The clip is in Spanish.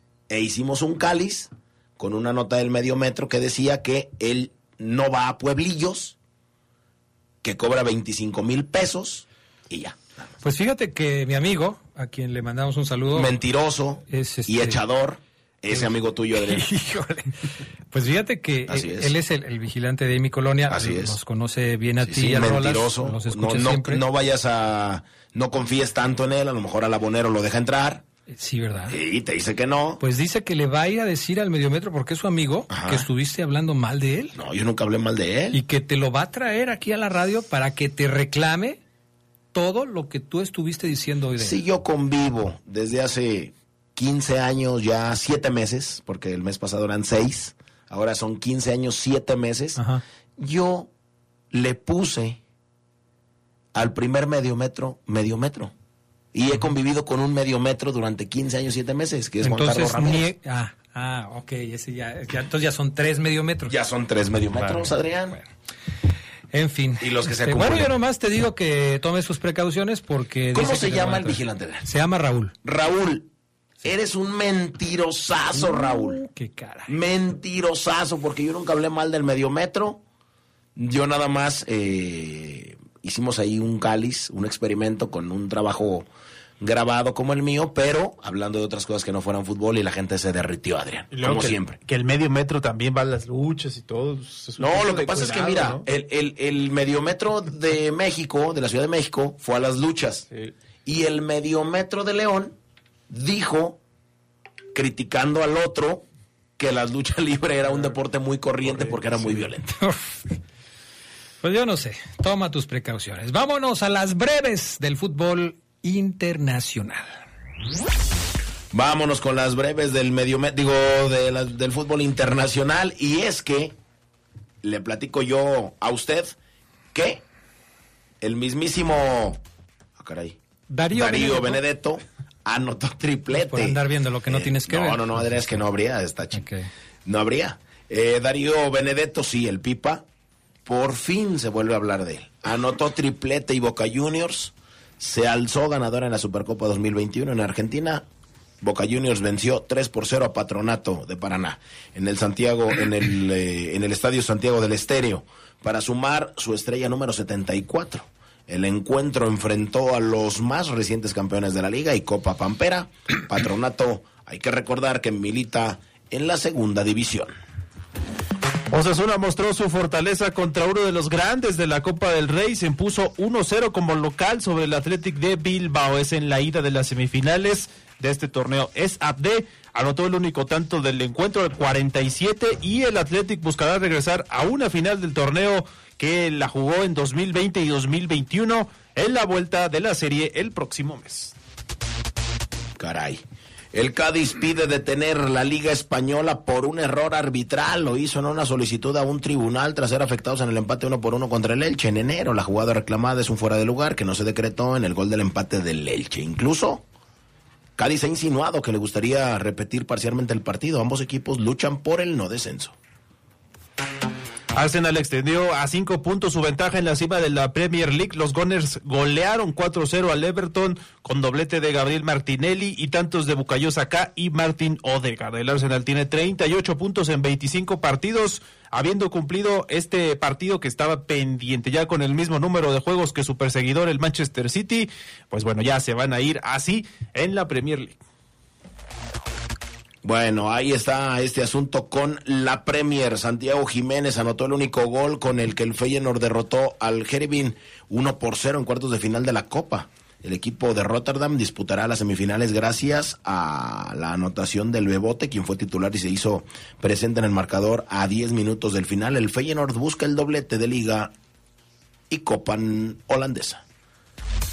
e hicimos un cáliz con una nota del medio metro que decía que él no va a pueblillos, que cobra 25 mil pesos y ya. Pues fíjate que mi amigo, a quien le mandamos un saludo. Mentiroso Es, este- y echador, ese amigo tuyo, Adrián. Híjole. Pues fíjate que Así eh, es. él es el, el vigilante de mi colonia. Así es. Nos conoce bien a Sí, ti sí, y a mentiroso. No, no, no vayas a. No confíes tanto en él, a lo mejor al abonero lo deja entrar Sí, ¿verdad? y te dice que no. Pues dice que le va a ir a decir al mediometro porque es su amigo Ajá. que estuviste hablando mal de él No, yo nunca hablé mal de él. y que te lo va a traer aquí a la radio para que te reclame todo lo que tú estuviste diciendo hoy de él. Sí, yo convivo desde hace 15 años, ya 7 meses, porque el mes pasado eran 6, ahora son 15 años, 7 meses. Ajá. Yo le puse al primer medio metro, medio metro. Y he convivido con un medio metro durante 15 años, 7 meses, que es Juan Entonces, Carlos Ramírez. ah, ah, ok, ese ya, ya- entonces ya son tres mediometros. Ya son 3 medio metros. Adrián. En fin. Y los que se Este, bueno, acumulen. yo nomás te digo que tomes sus precauciones porque... ¿Cómo dice se que llama el vigilante? Adrián? Se llama Raúl. Raúl, eres un mentirosazo, Raúl. Qué cara. Mentirosazo, porque yo nunca hablé mal del mediometro. Yo nada más eh, hicimos ahí un cáliz, un experimento con un trabajo grabado como el mío, pero hablando de otras cosas que no fueran fútbol y la gente se derritió, Adrián, como que, siempre. Que el medio metro también va a las luchas y todo. No, lo que pasa es que mira, ¿no? el, el, de México, de la Ciudad de México, fue a las luchas. Sí. Y el mediometro de León dijo, criticando al otro, que la lucha libre era un deporte muy corriente porque era muy violento. Pues yo no sé, toma tus precauciones. Vámonos a las breves del fútbol internacional. Vámonos con las breves del medio, digo, de la- del fútbol internacional. Y es que le platico yo a usted que el mismísimo, caray, Darío, Darío Benedetto. Benedetto anotó triplete. Por andar viendo lo que no tienes que no, ver. No, no, Adrián, es que no habría esta chica. No habría. Eh, Darío Benedetto, sí, el Pipa. Por fin se vuelve a hablar de él. Anotó triplete y Boca Juniors se alzó ganador en la Supercopa 2021 en Argentina. Boca Juniors venció 3 por 0 a Patronato de Paraná en el Santiago, en el, eh, en el Estadio Santiago del Estéreo para sumar su estrella número 74. El encuentro enfrentó a los más recientes campeones de la liga y Copa Pampera. Patronato, hay que recordar que milita en la segunda división. Osasuna mostró su fortaleza contra uno de los grandes de la Copa del Rey. Se impuso 1-0 como local sobre el Athletic de Bilbao. Es en la ida de las semifinales de este torneo. Es Abde. Anotó el único tanto del encuentro, el 47, y el Athletic buscará regresar a una final del torneo que la jugó en 2020 y 2021 en la vuelta de la serie el próximo mes. Caray. El Cádiz pide detener la Liga Española por un error arbitral. Lo hizo en una solicitud a un tribunal tras ser afectados en el empate uno por uno contra el Elche en enero. La jugada reclamada es un fuera de lugar que no se decretó en el gol del empate del Elche. Incluso, Cádiz ha insinuado que le gustaría repetir parcialmente el partido. Ambos equipos luchan por el no descenso. Arsenal extendió a cinco puntos su ventaja en la cima de la Premier League. Los Gunners golearon 4-0 al Everton con doblete de Gabriel Martinelli y tantos de Bukayo Saka y Martin Odegaard. El Arsenal tiene 38 puntos en 25 partidos, habiendo cumplido este partido que estaba pendiente ya con el mismo número de juegos que su perseguidor, el Manchester City, pues bueno, ya se van a ir así en la Premier League. Bueno, ahí está este asunto con la Premier. Santiago Jiménez anotó el único gol con el que el Feyenoord derrotó al Jervin 1 por 0 en cuartos de final de la Copa. El equipo de Rotterdam disputará las semifinales gracias a la anotación del Bebote, quien fue titular y se hizo presente en el marcador a 10 minutos del final. El Feyenoord busca el doblete de liga y Copa holandesa.